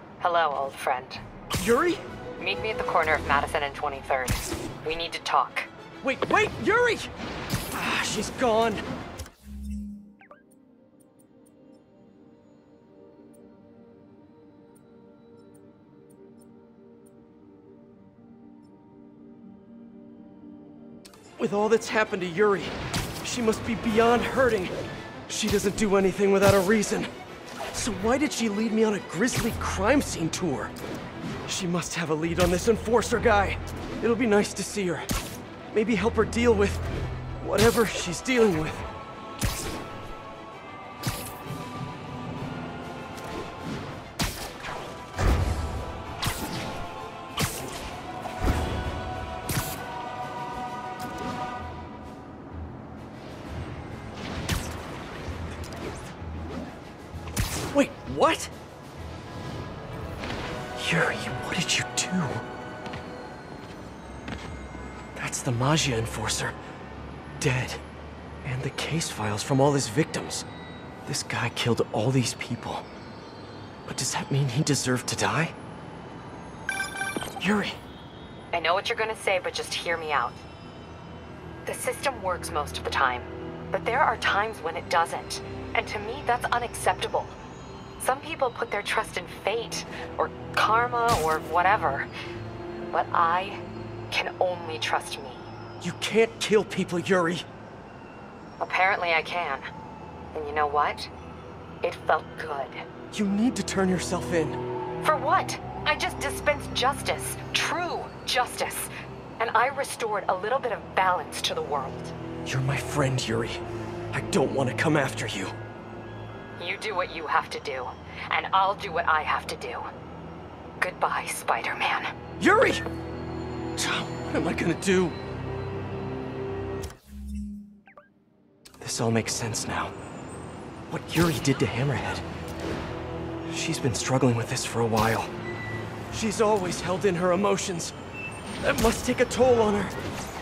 Hello, old friend. Yuri? Meet me at the corner of Madison and 23rd. We need to talk. Wait, wait, Yuri! Ah, she's gone. With all that's happened to Yuri, she must be beyond hurting. She doesn't do anything without a reason. So why did she lead me on a grisly crime scene tour? She must have a lead on this enforcer guy. It'll be nice to see her. Maybe help her deal with whatever she's dealing with. What? Yuri, what did you do? That's the Maggia Enforcer. Dead. And the case files from all his victims. This guy killed all these people. But does that mean he deserved to die? Yuri, I know what you're gonna say, but just hear me out. The system works most of the time, but there are times when it doesn't. And to me, that's unacceptable. Some people put their trust in fate, or karma, or whatever. But I can only trust me. you can't kill people, Yuri. Apparently I can. And you know what? It felt good. You need to turn yourself in. For what? I just dispensed justice. True justice. And I restored a little bit of balance to the world. You're my friend, Yuri. I don't want to come after you. You do what you have to do, and I'll do what I have to do. Goodbye, Spider-Man. Yuri! Tom, what am I gonna do? This all makes sense now. What Yuri did to Hammerhead. She's been struggling with this for a while. She's always held in her emotions. That must take a toll on her.